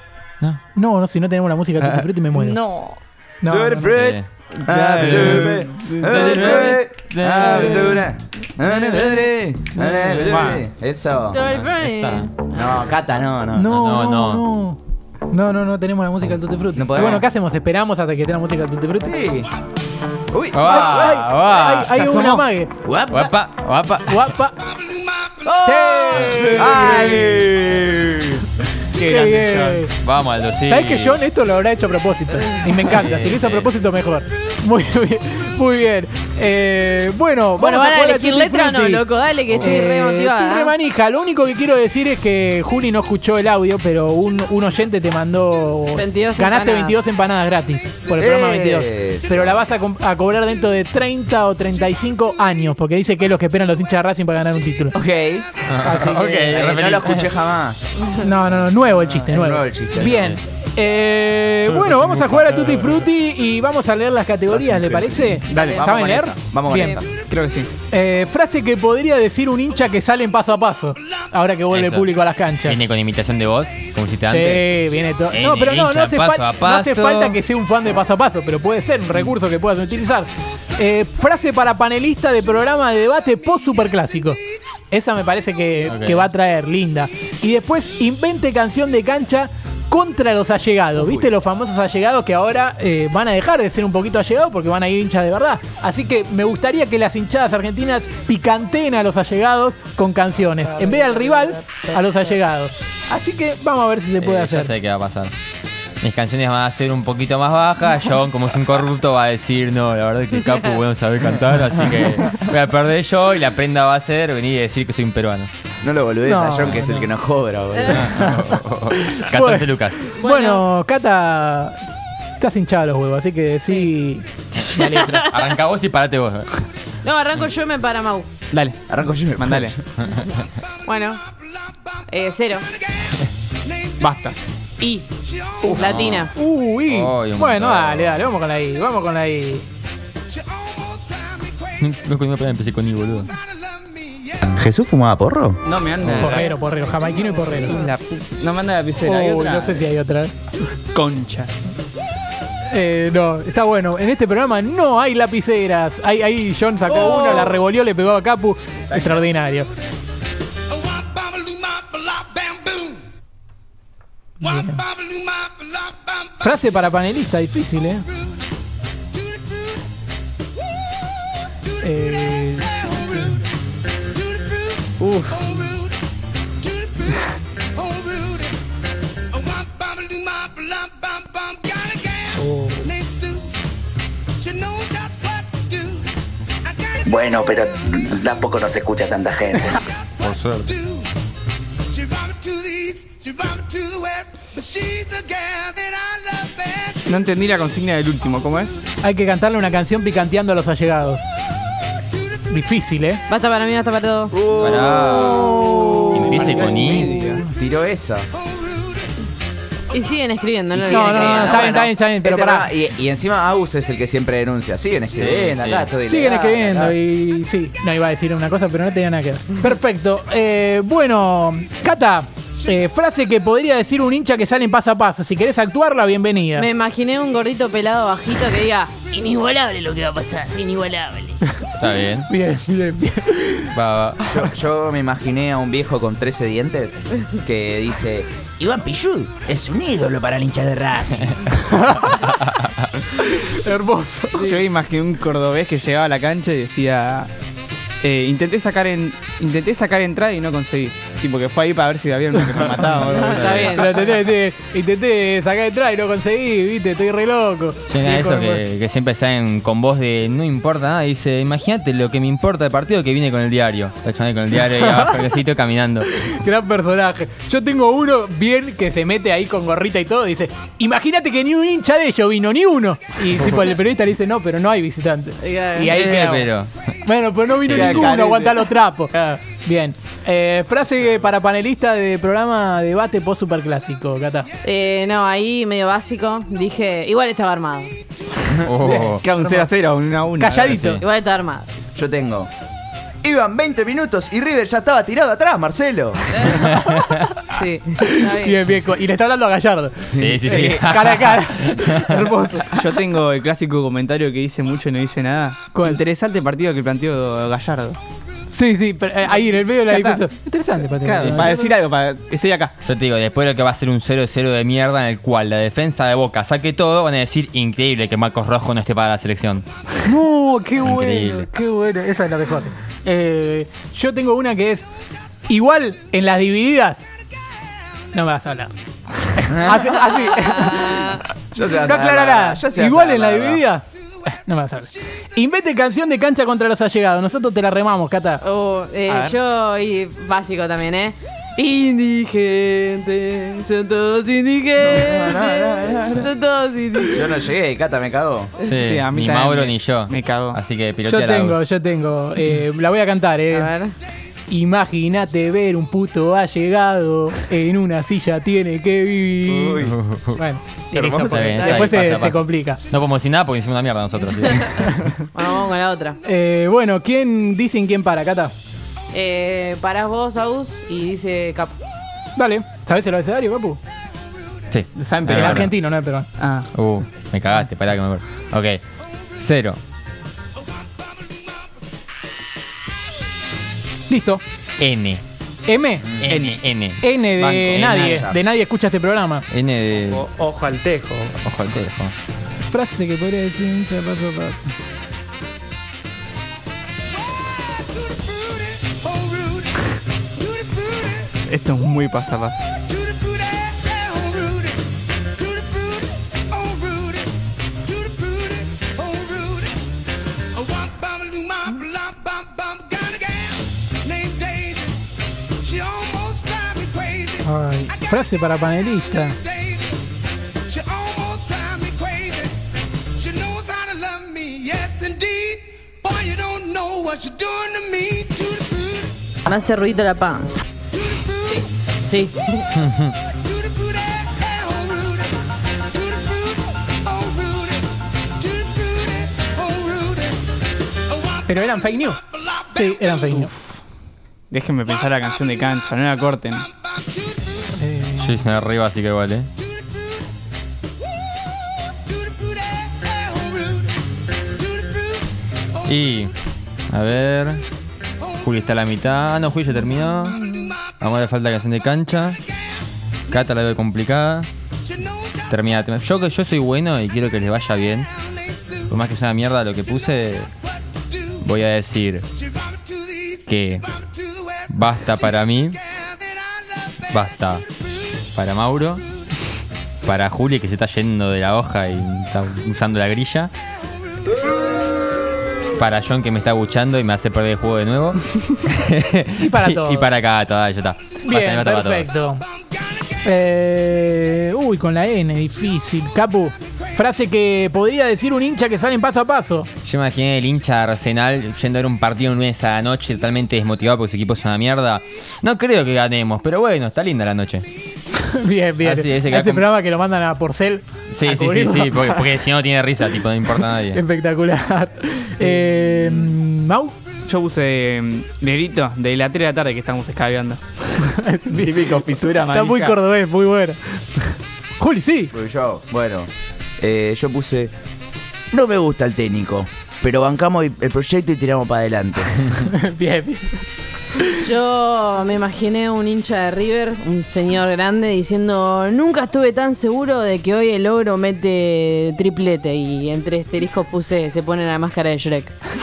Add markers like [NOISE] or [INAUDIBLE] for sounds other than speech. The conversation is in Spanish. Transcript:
No. No, no, si no tenemos la [LAUGHS] música Tutti Frutti me muero. No. No, no, no. Sí. Eso. Esa. No, Cata, no, no. No, no, No, no. no. No, no, no, tenemos la música del Tutti Frutti. No podemos. bueno, ¿qué hacemos? ¿Esperamos hasta que tenga música del Tutti Frutti? Sí. Uy. Ah, Ay, va. ay, Hay Se una asomó. mague. Guapa. Guapa, guapa. Guapa. Ah, Sí. Ay. Qué bien. Vamos, Aldo, sí. Sabes que John esto lo habrá hecho a propósito. Y me encanta. Si lo hizo a propósito, mejor. Muy bien. Muy bien. Eh, bueno, Bueno, vamos a ¿van a jugar elegir Tutti letra o no, Frutti. loco? Dale, que estoy Eh, re estoy re motivada. manija. Lo único que quiero decir es que Juli no escuchó el audio, pero un, un oyente te mandó. 22 ganaste empanadas. 22 empanadas gratis por el programa Eh. 22. Pero la vas a, com- a cobrar dentro de 30 o 35 años, porque dice que es lo que esperan los hinchas de Racing para ganar un título. Ok. Así Ok, que, eh, no repetí. lo escuché jamás. No, no, no, nuevo el chiste, es nuevo. nuevo el chiste, Bien. Eh, bueno, vamos a jugar a Tutti Frutti y vamos a leer las categorías, ¿le parece? Dale, vamos ¿saben con leer? esa, vamos con Bien. esa. Creo que sí. Eh, frase que podría decir un hincha que sale en paso a paso, ahora que vuelve Eso. el público a las canchas. Viene con imitación de voz, como hiciste antes. Sí, viene todo. En No, pero el no, no hincha, hace, paso fal- a no hace paso. falta que sea un fan de paso a paso, pero puede ser un recurso que puedas utilizar. Eh, frase para panelista de programa de debate post superclásico. Esa me parece que, Ok. que va a traer, linda. Y después, invente canción de cancha contra los allegados. ¿Viste los famosos allegados que ahora eh, van a dejar de ser un poquito allegados porque van a ir hinchas de verdad? Así que me gustaría que las hinchadas argentinas picanteen a los allegados con canciones. En vez de al rival, a los allegados. Así que vamos a ver si se puede Eh, hacer. Ya sé qué va a pasar. Mis canciones van a ser un poquito más bajas. John, como es un corrupto, va a decir: No, la verdad es que Capu, bueno, sabe cantar, así que voy a perder yo. Y la prenda va a ser venir y decir que soy un peruano. No lo volvés No, a John, que es el que nos cobra, boludo. 14 Bueno. lucas. Bueno, Cata, estás hinchada los huevos, así que sí. Arranca vos y parate vos. No, arranco yo y me para Mau. Dale. Arranco yo. Mandale. Bueno. Eh, [LAUGHS] cero. Basta. I. Latina. Uy, Ay, un bueno, montón. dale, dale, vamos con la I, vamos con la I. No con una empecé con I, boludo. ¿Jesús fumaba porro? No me anda. Porrero, porrero, jamaiquino y porrero. Sí, la pu- No me anda la piscera. hay Uy, otra. no sé si hay otra. Concha. Eh, no, está bueno. En este programa no hay lapiceras. Ahí, ahí John sacó Oh. una, la revolvió, le pegó a Capu. Extraordinario. Frase para panelista, difícil, ¿eh? Eh, Uf. oh. Bueno, pero tampoco nos escucha tanta gente. Por suerte. No entendí la consigna del último. ¿Cómo es? Hay que cantarle una canción picanteando a los allegados. Difícil, ¿eh? Basta para mí, basta para todo. Oh. Empiece con I. Tiró esa. Y siguen escribiendo, ¿no? Y lo No, digan no, no, que- está bien, está bien, está bien, pero Este pará. programa- Y, y encima Agus es el que siempre denuncia. Siguen escribiendo sí. acá, todo Siguen ilegal, escribiendo acá. y sí, no iba a decir una cosa, pero no tenía nada que ver. Perfecto. Eh, bueno, Cata, eh, frase que podría decir un hincha que sale en paso a paso. Si querés actuarla, bienvenida. Me imaginé un gordito pelado bajito que diga, inigualable lo que va a pasar, inigualable. Está bien. Bien, bien, bien. Va, va. Yo, yo me imaginé a un viejo con 13 dientes que dice: Iván Pichud es un ídolo para el hincha [LAUGHS] de Racing. Hermoso. Yo imaginé un cordobés que llegaba a la cancha y decía. eh, intenté sacar en, intenté sacar entrada y no conseguí. Sí, porque fue ahí para ver si había uno que me Ah, mataba. o algo. Está bien. Lo intenté, sí, intenté sacar detrás y lo conseguí, viste, estoy re loco. Llena Sí, de eso con- que, que siempre salen con voz de no importa nada. Dice, imagínate lo que me importa el partido que viene con el diario. Está chabón ahí con el diario y abajo el sitio caminando. Gran personaje. Yo tengo uno bien que se mete ahí con gorrita y todo. Dice: Imagínate que ni un hincha de ellos vino, ni uno. Y tipo, el periodista le dice: No, pero no hay [LAUGHS] visitantes. [LAUGHS] Y ahí Eh, quedamos. pero- Bueno, pero no vino Queda ninguno, carente. aguantar los trapos. Bien. Eh, frase para panelista de programa debate post superclásico, Cata. Eh, no, ahí medio básico. Dije, igual estaba armado. [LAUGHS] Oh. Queda un 0 a 0, un 1 a 1. Calladito. Igual estaba armado. [LAUGHS] Yo tengo. [LAUGHS] Iban 20 minutos y River ya estaba tirado atrás, Marcelo. Sí. Está bien. Bien, bien. co- Y le está hablando a Gallardo. Sí, sí, sí. Eh, cara a [LAUGHS] cara. Hermoso. Yo tengo el clásico comentario que dice mucho y no dice nada. ¿Cuál? Interesante partido que planteó Gallardo. Sí, sí. pero, eh, ahí en el medio de la Ya está. discusión. Interesante, para Claro, para decir algo, para... estoy acá. [LAUGHS] Yo te digo, después lo que va a ser un 0-0 de mierda en el cual la defensa de Boca saque todo, van a decir increíble que Marcos Rojo no esté para la selección. No, qué bueno, Increíble. qué bueno. Esa es la mejor. Eh, yo tengo una que es igual en las divididas. No me vas a hablar. Ah. así. así. Yo no aclara nada. Igual en la dividida. No me vas a hablar. Invente canción de cancha contra los allegados. Nosotros te la remamos, Cata. Oh, eh, A ver. yo, y básico también, ¿eh? Indigentes, son todos indigentes. Son todos indigentes. Yo no llegué, Cata me cagó. Sí, Sí, a mí ni también Mauro me- ni yo. me cago. Así que Yo pilotea la tengo, voz. yo tengo. Eh, la voy a cantar, eh. A ver. Imagínate ver un puto allegado en una silla tiene que vivir. Uy. Bueno, y Hermoso. listo, Está bien, está después bien, se, se pasa, pasa. complica. No podemos decir nada porque hicimos una [LAUGHS] mierda nosotros. ¿sí? Bueno, vamos con la otra. Eh, bueno, ¿quién dice en quién para, Cata? Eh, parás vos, Agus, y dice Capo. Dale. ¿Sabes el abecedario, Papu? sí. Saben Pero Ah, el bueno. argentino, no el peruano. Ah, Uh, me cagaste, pará que me acuerdo. Ok. Cero. Listo. N. M. N. N. N de Banco. nadie. Naya. De nadie escucha este programa. N de. O- ojo al tejo. Ojo al tejo. Frase que podría decir de paso a paso. esto es muy pasa pasa. Ay, frase para panelista. Me hace ruido la panza. [LAUGHS] Sí. Pero eran fake news. Sí, eran fake news. Déjenme pensar la canción de cancha, no la corten. Yo hice una arriba, así que vale. Y. A ver. Juli está a la mitad. Ah, no, Juli ya terminó. Vamos a dar falta canción de cancha. Cata la veo complicada. Termina. termina. Yo que yo soy bueno y quiero que les vaya bien. Por más que sea una mierda lo que puse, voy a decir que basta para mí, basta para Mauro, para Juli que se está yendo de la hoja y está usando la grilla, para John que me está buchando y me hace perder el juego de nuevo, [LAUGHS] Y para todos. y para acá, toda, ya está. Basta, Bien, me mata para todos. perfecto. Eh, uy, con la N, difícil. Capu, frase que podría decir un hincha que sale en paso a paso. [LAUGHS] Yo imaginé el hincha de Arsenal yendo a ver un partido un lunes a la noche totalmente desmotivado porque su equipo es una mierda. No creo que ganemos, pero bueno, está linda la noche. bien, bien. Ah, sí, ese que Este va con- programa que lo mandan a Porcel. Sí, a sí, sí, cubrirlo. sí, porque, porque si no tiene risa, tipo, no importa a nadie. Espectacular. Eh, Mau, Yo puse mm, Negrito de la 3 de la tarde que estamos escabeando. [LAUGHS] Típico, fisura, está muy manija. cordobés, muy bueno. [LAUGHS] Juli, sí. [LAUGHS] Fui yo, bueno. eh, yo puse. No me [LAUGHS] gusta el técnico, pero bancamos el el proyecto y tiramos para adelante. bien, bien. Yo me imaginé un hincha de River, un señor grande, diciendo: Nunca estuve tan seguro de que hoy el ogro mete triplete. Y entre asteriscos puse: Se pone la máscara de Shrek.